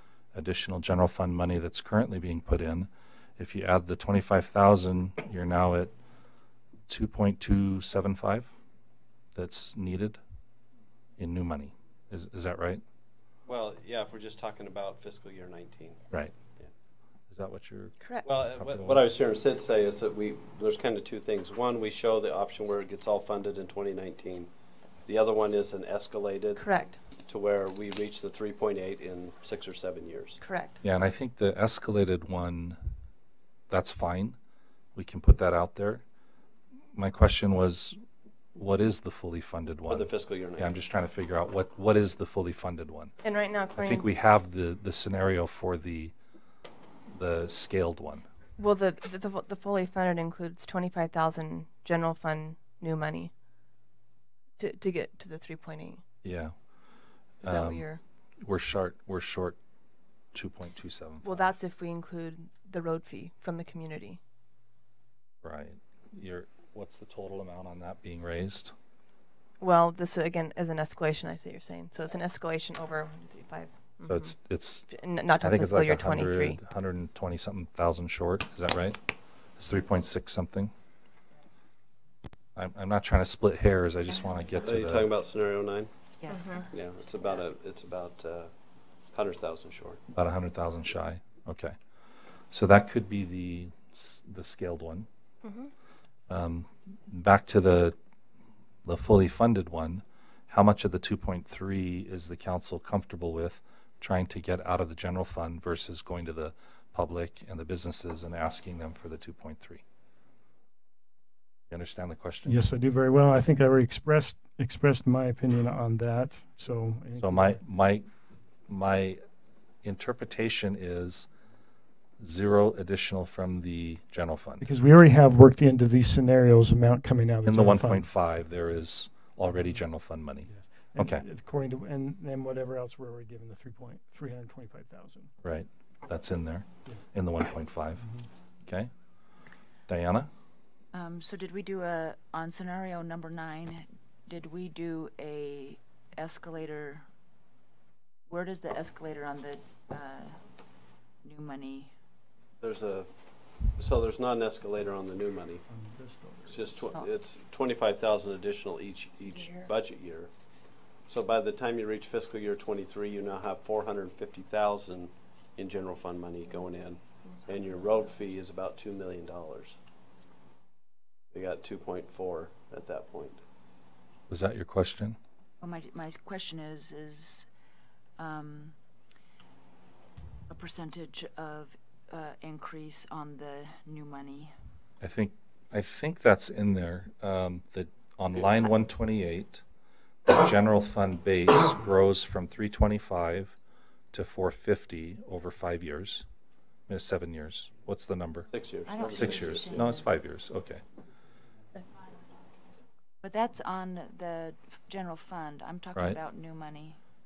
additional general fund money that's currently being put in. If you add the 25,000, you're now at 2.275 that's needed in new money. Is, is that right? Well, yeah, if we're just talking about fiscal year 19. Right. Yeah. Is that what you're? Correct. Well, uh, what, what I was hearing Sid say is that we, there's kind of two things. One, we show the option where it gets all funded in 2019. The other one is an escalated Correct, to where we reach the 3.8 in six or seven years. correct. Yeah, and I think the escalated one, that's fine. We can put that out there. My question was, what is the fully funded For the one? fiscal year 19. Yeah, I'm just trying to figure out what, what is the fully funded one? And right now, I according, think we have the, the scenario for the, the scaled one. well, the, the- the fu- the fully funded includes twenty-five thousand general fund new money to to get to the three point eight. Yeah, Is that what Um, you're? we're short, we're short 2.27. Well, that's if we include the road fee from the community. Right. You're, what's the total amount on that being raised? Well, this again is an escalation. I see what you're saying. So it's an escalation over one, two, three, five. mm-hmm. So it's, it's, N- Not I talking think it's fiscal like year 100, twenty-three. 120 something thousand short. Is that right? It's 3.6 something. I'm, I'm not trying to split hairs. I just want to get Are to you talking the, about scenario nine? Yes. Yeah, it's about a, it's about uh, 100,000 short. about 100,000 shy. Okay. So that could be the, s- the scaled one. Um, back to the, the fully funded one, how much of the 2.3 is the council comfortable with trying to get out of the general fund versus going to the public and the businesses and asking them for the 2.3? You understand the question? Yes, I do very well. I think I already expressed expressed my opinion on that. So, I think- So my, my, my interpretation is zero additional from the general fund. because we already have worked into these scenarios amount coming out of In the general one fund. point five, there is already general fund money, Yes. And okay. According to and then whatever else we're already given the three point three hundred twenty five thousand. right? That's in there, Yeah. in the one point five, Mm-hmm. okay? Diana, Um, so did we do a, on scenario number nine, did we do a escalator? Where does the escalator on the, uh, new money? There's a, so there's not an escalator on the new money. It's just, tw- Oh. it's twenty-five thousand additional each, each Year. budget year. So by the time you reach fiscal year twenty-three, you now have four hundred and fifty thousand in general fund money going in, and your road fee is about two million dollars. You got two point four at that point. was that your question? Well, oh, my, my s- question is, is, um, a percentage of, uh, increase on the new money? I think, I think that's in there, um, that on line one twenty-eight, the general fund base grows from three twenty-five to four fifty over five years, Uh, seven years. What's the number? Six years. I don't Six Six years. years. No, it's five years, okay. But that's on the f- general fund. I'm talking Right. about new money.